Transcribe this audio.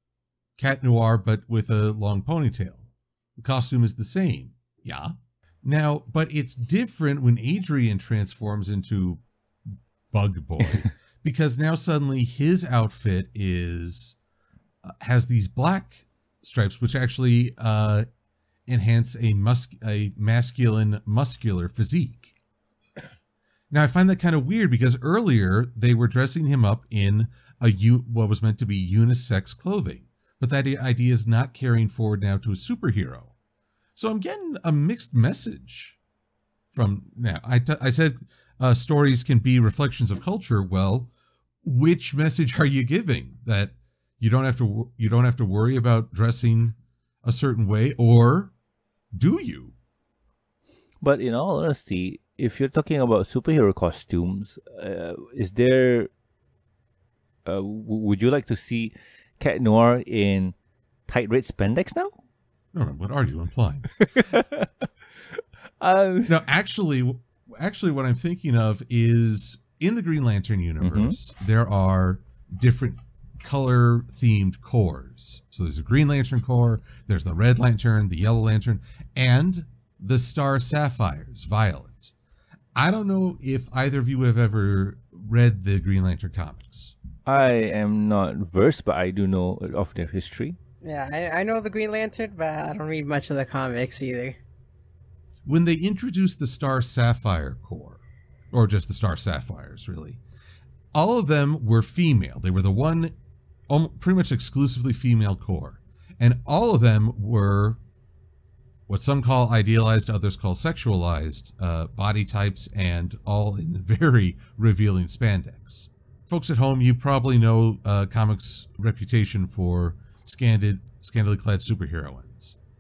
Cat Noir, but with a long ponytail. The costume is the same. Yeah. Now, but it's different when Adrien transforms into Bug Boy. because now suddenly his outfit is uh, has these black stripes, which actually uh, enhance a mus- a masculine muscular physique. Now I find that kind of weird because earlier they were dressing him up in a u- what was meant to be unisex clothing, but that idea is not carrying forward now to a superhero. So I'm getting a mixed message from now. I, t- I said uh, stories can be reflections of culture. Well, which message are you giving that you don't have to you don't have to worry about dressing a certain way, or do you? But in all honesty, if you're talking about superhero costumes, uh, is there? Uh, w- would you like to see Cat Noir in tight red spandex now? No, no. What are you implying? Um, no, actually, actually, what I'm thinking of is in the Green Lantern universe, there are different color themed Corps. So there's a Green Lantern Corps, there's the Red Lantern, the Yellow Lantern, and the Star Sapphires, Violet. I don't know if either of you have ever read the Green Lantern comics. I am not versed, but I do know of their history. Yeah, I, I know the Green Lantern, but I don't read much of the comics either. When they introduced the Star Sapphire Corps, or just the Star Sapphires, really, all of them were female. They were the one pretty much exclusively female Corps. And all of them were what some call idealized, others call sexualized uh, body types, and all in very revealing spandex. Folks at home, you probably know uh, comics' reputation for scandid, scantily clad superheroines.